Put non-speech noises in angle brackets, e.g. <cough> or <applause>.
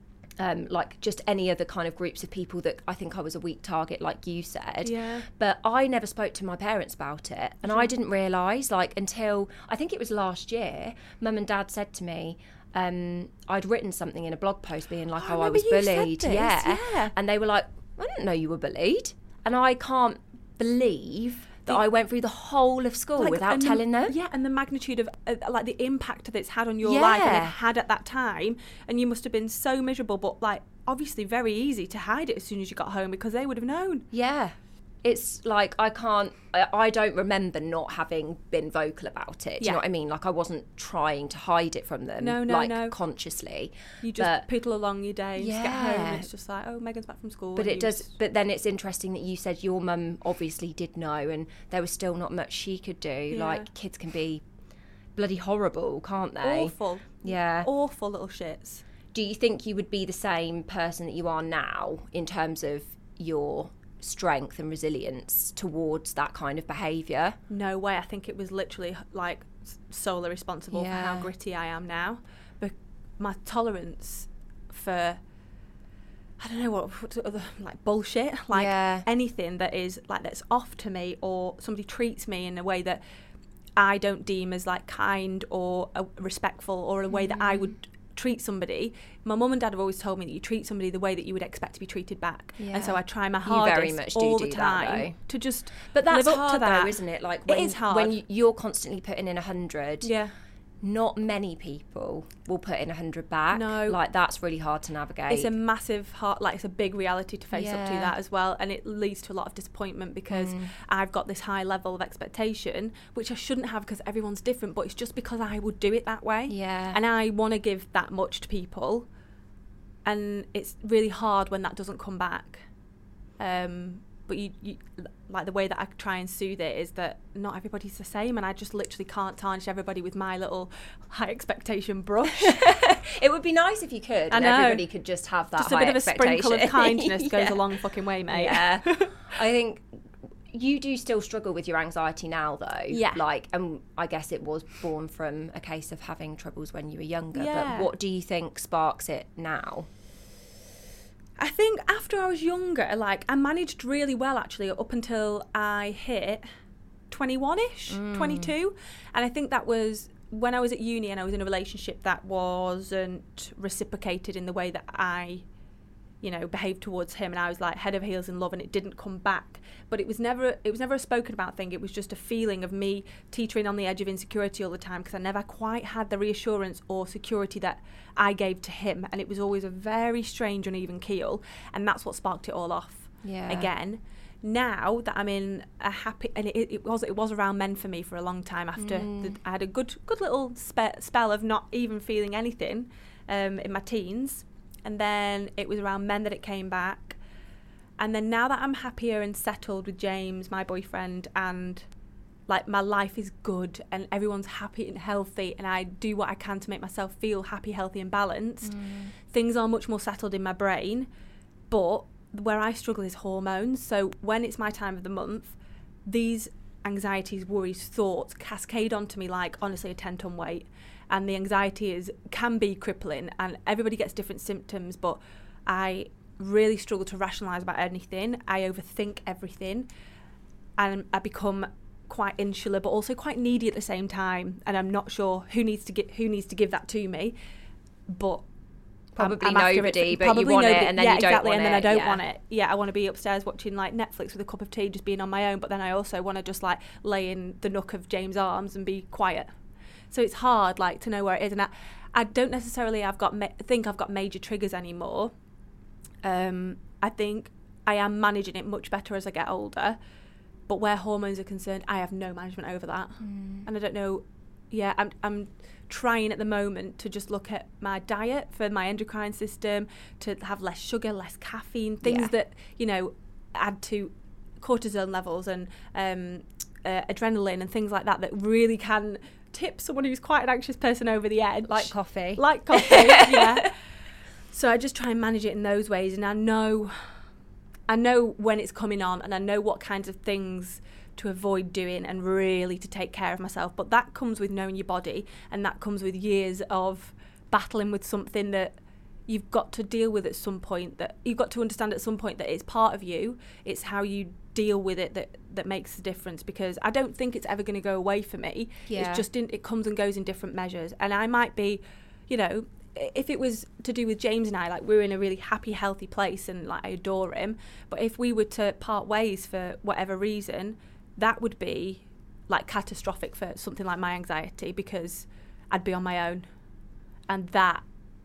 um, like just any other kind of groups of people that I think I was a weak target, like you said. Yeah. But I never spoke to my parents about it, and I didn't realise like until I think it was last year, Mum and Dad said to me. Um, I'd written something in a blog post being like, I "Oh, I was bullied." yeah, yeah. and they were like, "I didn't know you were bullied," and I can't believe that The- I went through the whole of school Like, without and the- telling them. Yeah, and the magnitude of uh, like the impact that it's had on your life and it had at that time, and you must have been so miserable. But like, obviously, very easy to hide it as soon as you got home because they would have known. Yeah. It's like I can't, I, don't remember not having been vocal about it. Do you know what I mean? Like I wasn't trying to hide it from them, No, no, like no. consciously. You just But- piddle along your day, just get home, and it's just like, oh, Megan's back from school. But it does. just- But then it's interesting that you said your mum obviously did know, and there was still not much she could do. Yeah. Like kids can be bloody horrible, can't they? awful, Yeah. awful little shits. Do you think you would be the same person that you are now in terms of your strength and resilience towards that kind of behaviour? No way. I think it was literally like solely responsible for how gritty I am now. But my tolerance for I don't know what, other like bullshit, like Yeah. anything that is like that's off to me, or somebody treats me in a way that I don't deem as like kind or uh, respectful, or a way that I Mm. would treat somebody. My mum and dad have always told me that you treat somebody the way that you would expect to be treated back, yeah. and so I try my hardest very much do all the time though. to just But that's live up hard to that. though, isn't it? Like It when, is hard. when you're constantly putting in a hundred. Yeah. Not many people will put in a hundred back. No. Like that's really hard to navigate. It's a massive heart, like it's a big reality to face up to that as well, and it leads to a lot of disappointment because Mm. I've got this high level of expectation, which I shouldn't have because everyone's different, but it's just because I would do it that way, yeah. and I want to give that much to people, and it's really hard when that doesn't come back. Um, but you, you, like the way that I try and soothe it is that not everybody's the same, and I just literally can't tarnish everybody with my little high expectation brush. <laughs> it would be nice if you could. And everybody could just have that just a high bit of a sprinkle of <laughs> kindness goes a long fucking way, mate. Yeah. <laughs> I think you do still struggle with your anxiety now though. Yeah. Like and I guess it was born from a case of having troubles when you were younger. Yeah. But what do you think sparks it now? I think after I was younger, like I managed really well actually up until I hit 21 ish, Mm. 22. And I think that was when I was at uni and I was in a relationship that wasn't reciprocated in the way that I, you know, behaved towards him. And I was like head over heels in love and it didn't come back. But it was never, it was never a spoken about thing. It was just a feeling of me teetering on the edge of insecurity all the time because I never quite had the reassurance or security that I gave to him. And it was always a very strange, uneven keel. And that's what sparked it all off Yeah. again. Now that I'm in a happy, and it, it was it was around men for me for a long time. After the, I had a good good little spe- spell of not even feeling anything um, in my teens, and then it was around men that it came back. And then now that I'm happier and settled with James, my boyfriend, and like my life is good and everyone's happy and healthy, and I do what I can to make myself feel happy, healthy, and balanced, mm. things are much more settled in my brain. But where I struggle is hormones. So when it's my time of the month, these anxieties, worries, thoughts cascade onto me like honestly a 10 ton weight. And the anxiety is can be crippling and everybody gets different symptoms, but I really struggle to rationalize about anything. I overthink everything and I become quite insular but also quite needy at the same time and I'm not sure who needs to get who needs to give that to me. But Probably I'm nobody, but you probably want it and then yeah, you don't exactly, want and then I don't yeah. want it. Yeah, I want to be upstairs watching like Netflix with a cup of tea, just being on my own. But then I also want to just like lay in the nook of James' arms and be quiet. So it's hard, like, to know where it is. And I, I don't necessarily I've got ma- think I've got major triggers anymore. Um, I think I am managing it much better as I get older. But where hormones are concerned, I have no management over that, Mm. and I don't know. Yeah, I'm I'm trying at the moment to just look at my diet for my endocrine system to have less sugar, less caffeine, things Yeah. that you know add to cortisol levels and um, uh, adrenaline and things like that that really can tip someone who's quite an anxious person over the edge. Like coffee. Like <laughs> coffee, yeah. So I just try and manage it in those ways, and I know, I know when it's coming on, and I know what kinds of things to avoid doing, and really to take care of myself. But that comes with knowing your body, and that comes with years of battling with something that you've got to deal with at some point. That you've got to understand at some point that it's part of you. It's how you deal with it that that makes the difference. Because I don't think it's ever going to go away for me. Yeah. It's just in, it comes and goes in different measures, and I might be, you know, if it was to do with James and I, like we're in a really happy, healthy place, and like I adore him. But if we were to part ways for whatever reason, that would be like catastrophic for something like my anxiety because I'd be on my own, and that